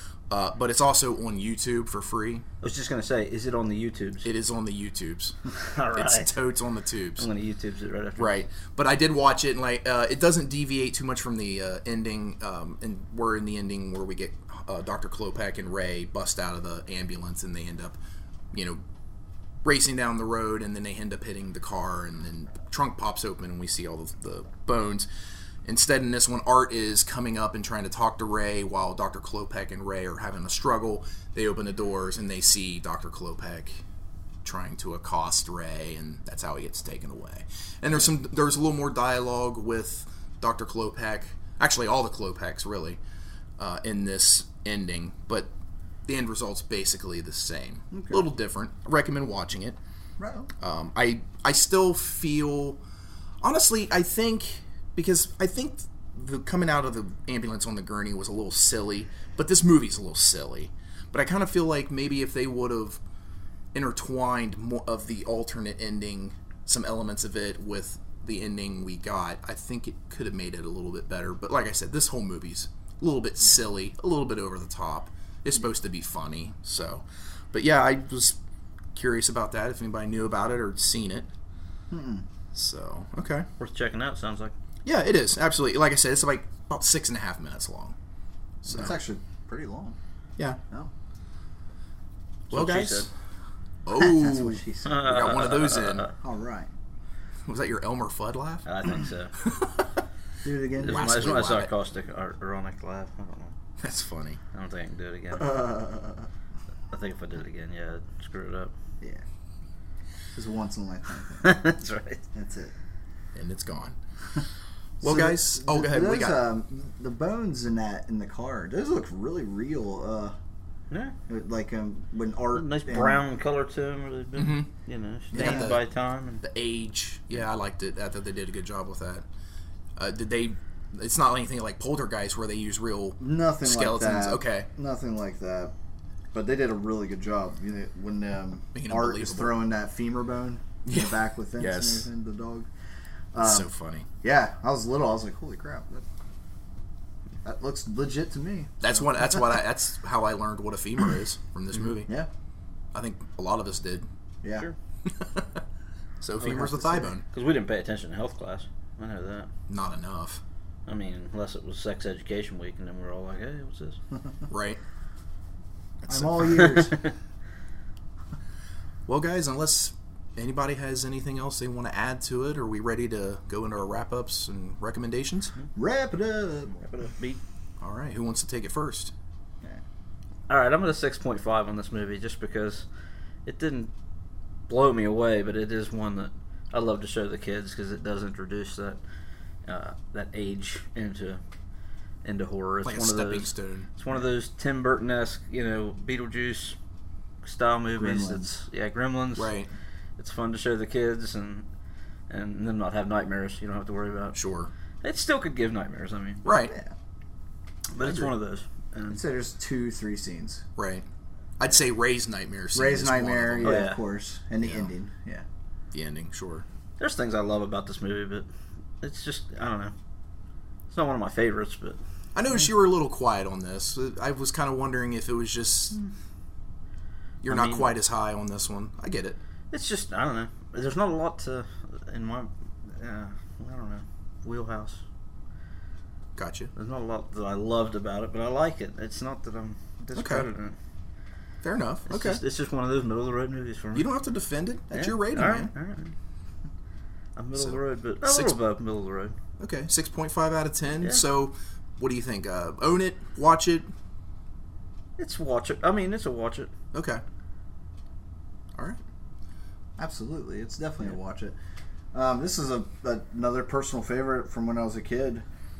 Uh, but it's also on YouTube for free. I was just gonna say, is it on the YouTubes? It is on the YouTubes. All right, It's totes on the tubes. I'm gonna YouTube's it right after. Right, but I did watch it, and like uh, it doesn't deviate too much from the uh, ending. Um, and we're in the ending where we get uh, Doctor Klopek and Ray bust out of the ambulance, and they end up, you know, racing down the road, and then they end up hitting the car, and then the trunk pops open, and we see all the, the bones. Instead, in this one, Art is coming up and trying to talk to Ray while Dr. Klopek and Ray are having a struggle. They open the doors and they see Dr. Klopek trying to accost Ray, and that's how he gets taken away. And there's some there's a little more dialogue with Doctor Klopek, actually all the Klopeks really, uh, in this ending. But the end result's basically the same, a little different. I recommend watching it. Right. on. Um, I I still feel honestly I think because I think the coming out of the ambulance on the gurney was a little silly, but this movie's a little silly. But I kind of feel like maybe if they would have intertwined more of the alternate ending, some elements of it with the ending we got, I think it could have made it a little bit better. But like I said, this whole movie's a little bit silly, a little bit over the top. It's supposed to be funny, so. But yeah, I was curious about that. If anybody knew about it or seen it, Hmm. so okay, Worth checking out. Sounds like. yeah, it is absolutely. Like I said, it's like about six and a half minutes long. So That's actually pretty long. yeah, No, well, what she guys. said. Oh, that's what she said. we got one of those in. All right. Was that your Elmer Fudd laugh? I think so. Do it again. This one- this one I saw Laugh. caustic or ironic laugh. I don't know. That's funny. I don't think I can do it again. Uh. I think if I do it again, yeah, I'd screw it up. Yeah. It's a once in a lifetime thing. That's right. That's it. And it's gone. Well, So guys. Oh, go ahead. Those, We got. um, the bones in that in the car. Those look really real. Yeah. Uh, like um, when art Nice and- brown color to them, where they've been, you know, got stained the- by time. And the age. Yeah, I liked it. I thought they did a good job with that. Uh, did they? It's not anything like Poltergeist where they use real Nothing like skeletons. that. Okay, Nothing like that. But they did a really good job. You know, when um, Making it Art is believable. throwing that femur bone in the back with fence Yes. and everything, the dog. so funny. Yeah, I was little. I was like, holy crap. That, that looks legit to me. That's what. That's what. I, that's how I learned what a femur is from this movie. Mm-hmm. Yeah. I think a lot of us did. Yeah. Sure. So femur's the have to thigh say. bone. because we didn't pay attention to health class, I know that. Not enough, I mean, unless it was sex education week, and then we were all like, "Hey, what's this?" right? That's I'm so all ears. Well, guys, unless anybody has anything else they want to add to it, are we ready to go into our wrap ups and recommendations? Mm-hmm. Wrap it up. What a beat. All right, who wants to take it first? All right, I'm at a 6.5 on this movie just because it didn't blow me away, but it is one that I love to show the kids because it does introduce that uh, that age into into horror. It's Like a one of stepping those. stone. It's one of those Tim Burton-esque, you know, Beetlejuice style movies. Gremlins. It's yeah, Gremlins. Right. It's fun to show the kids and and them not have nightmares. You don't have to worry about. Sure. It still could give nightmares. I mean, Right. but it's one of those. And So there's two, three scenes. Right. I'd say Ray's nightmare. scene Ray's is one of Nightmare, them. yeah, Oh, of yeah. course. And the ending, yeah. The ending. Sure. There's things I love about this movie, but it's just I don't know. It's not one of my favorites, but I noticed you were a little quiet on this. I was kind of wondering if it was just you're Hmm. I not mean- quite as high on this one. I get it. it's just I don't know. There's not a lot to in my uh, I don't know wheelhouse. Gotcha. There's not a lot that I loved about it, but I like it. It's not that I'm discrediting it. Fair enough. It's okay. just, it's just one of those middle of the road movies for me. you don't have to defend it. That's your rating, All right, man. all right. I'm middle So, of the road, but a six- little above middle of the road. Okay, six point five out of ten. Yeah. So, what do you think? Uh, own it, watch it. It's watch it. I mean, it's a watch it. Okay. All right. Absolutely, it's definitely a watch it. Um, this is a, a another personal favorite from when I was a kid.